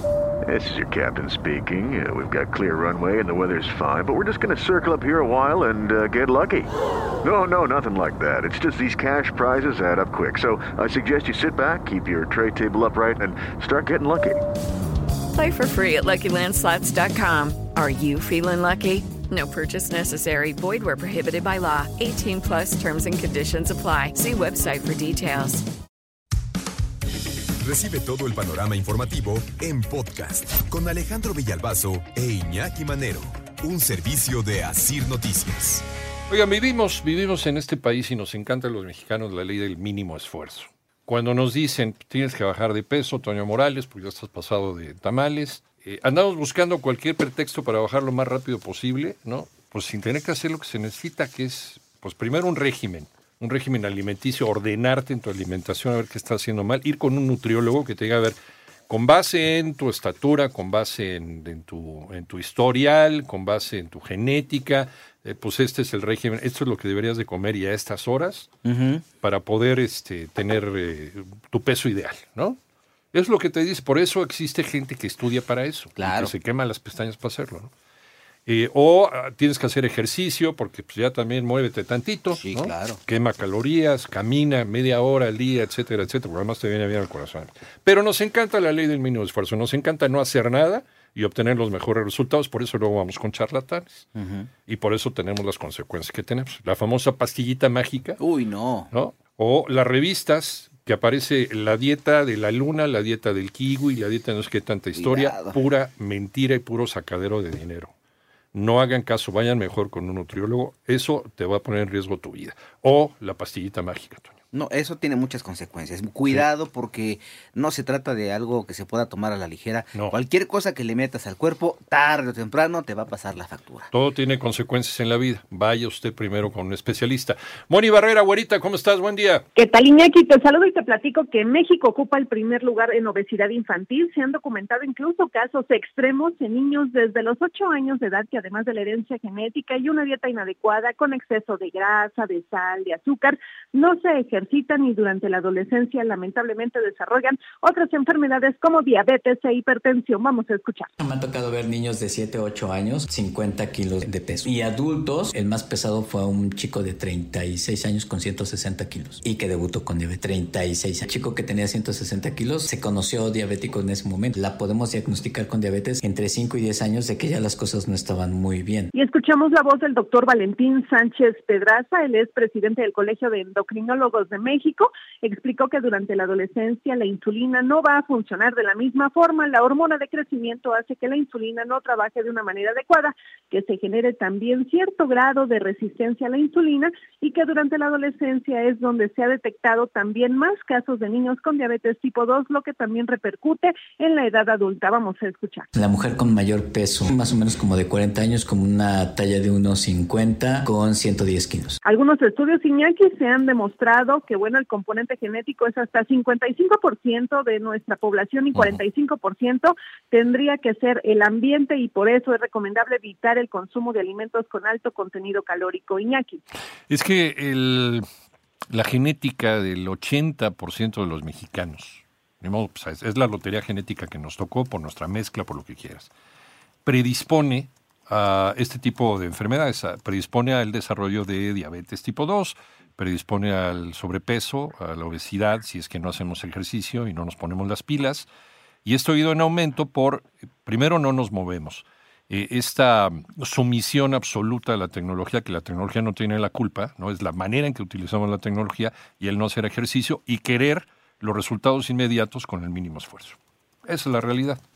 This is your captain speaking. Uh, we've got clear runway and the weather's fine, but we're just going to circle up here a while and uh, get lucky. No, no, nothing like that. It's just these cash prizes add up quick. So I suggest you sit back, keep your tray table upright, and start getting lucky. Play for free at LuckyLandSlots.com. Are you feeling lucky? No purchase necessary. Void where prohibited by law. 18 plus terms and conditions apply. See website for details. Recibe todo el panorama informativo en podcast con Alejandro Villalbazo e Iñaki Manero, un servicio de Asir Noticias. Oigan, vivimos, vivimos en este país y nos encanta a los mexicanos la ley del mínimo esfuerzo. Cuando nos dicen tienes que bajar de peso, Toño Morales, porque ya estás pasado de tamales, eh, andamos buscando cualquier pretexto para bajar lo más rápido posible, ¿no? Pues sin tener que hacer lo que se necesita, que es, pues primero un régimen un régimen alimenticio, ordenarte en tu alimentación, a ver qué estás haciendo mal, ir con un nutriólogo que te diga, a ver, con base en tu estatura, con base en, tu, en tu historial, con base en tu genética, eh, pues este es el régimen, esto es lo que deberías de comer y a estas horas para poder este, tener eh, tu peso ideal, ¿no? Es lo que te dice, por eso existe gente que estudia para eso, claro. que se quema las pestañas para hacerlo, ¿no? Eh, o ah, tienes que hacer ejercicio porque pues, ya también muévete tantito. Sí, claro. Quema calorías, camina media hora al día, etcétera, etcétera, porque además te viene bien al corazón. Pero nos encanta la ley del mínimo esfuerzo, nos encanta no hacer nada y obtener los mejores resultados, por eso luego vamos con charlatanes. Y por eso tenemos las consecuencias que tenemos. La famosa pastillita mágica. Uy, no. ¿no? O las revistas que aparece la dieta de la luna, la dieta del kiwi, la dieta no sé qué tanta historia, pura mentira y puro sacadero de dinero no hagan caso, vayan mejor con un nutriólogo, eso te va a poner en riesgo tu vida. O la pastillita mágica. No, eso tiene muchas consecuencias. Cuidado porque no se trata de algo que se pueda tomar a la ligera. Cualquier cosa que le metas al cuerpo, tarde o temprano, te va a pasar la factura. Todo tiene consecuencias en la vida. Vaya usted primero con un especialista. Moni Barrera, güerita, ¿cómo estás? Buen día. ¿Qué tal, Iñaki? Te saludo y te platico que México ocupa el primer lugar en obesidad infantil. Se han documentado incluso casos extremos en niños desde los 8 años de edad que además de la herencia genética y una dieta inadecuada con exceso de grasa, de sal, de azúcar, no se ejercen y durante la adolescencia lamentablemente desarrollan otras enfermedades como diabetes e hipertensión. Vamos a escuchar. Me ha tocado ver niños de 7, 8 años, 50 kilos de peso. Y adultos, el más pesado fue un chico de 36 años con 160 kilos y que debutó con diabetes. 36 El chico que tenía 160 kilos se conoció diabético en ese momento. La podemos diagnosticar con diabetes entre 5 y 10 años de que ya las cosas no estaban muy bien. Y escuchamos la voz del doctor Valentín Sánchez Pedraza. Él es presidente del Colegio de Endocrinólogos de México, explicó que durante la adolescencia la insulina no va a funcionar de la misma forma. La hormona de crecimiento hace que la insulina no trabaje de una manera adecuada, que se genere también cierto grado de resistencia a la insulina y que durante la adolescencia es donde se ha detectado también más casos de niños con diabetes tipo 2, lo que también repercute en la edad adulta. Vamos a escuchar. La mujer con mayor peso, más o menos como de 40 años, como una talla de unos 50 con 110 kilos. Algunos estudios Iñaki se han demostrado que bueno, el componente genético es hasta 55% de nuestra población y 45% tendría que ser el ambiente y por eso es recomendable evitar el consumo de alimentos con alto contenido calórico. Iñaki. Es que el, la genética del 80% de los mexicanos, pues, es la lotería genética que nos tocó por nuestra mezcla, por lo que quieras, predispone a este tipo de enfermedades, predispone al desarrollo de diabetes tipo 2, predispone al sobrepeso, a la obesidad, si es que no hacemos ejercicio y no nos ponemos las pilas. Y esto ha ido en aumento por, primero, no nos movemos. Eh, esta sumisión absoluta a la tecnología, que la tecnología no tiene la culpa, no es la manera en que utilizamos la tecnología y el no hacer ejercicio y querer los resultados inmediatos con el mínimo esfuerzo. Esa es la realidad.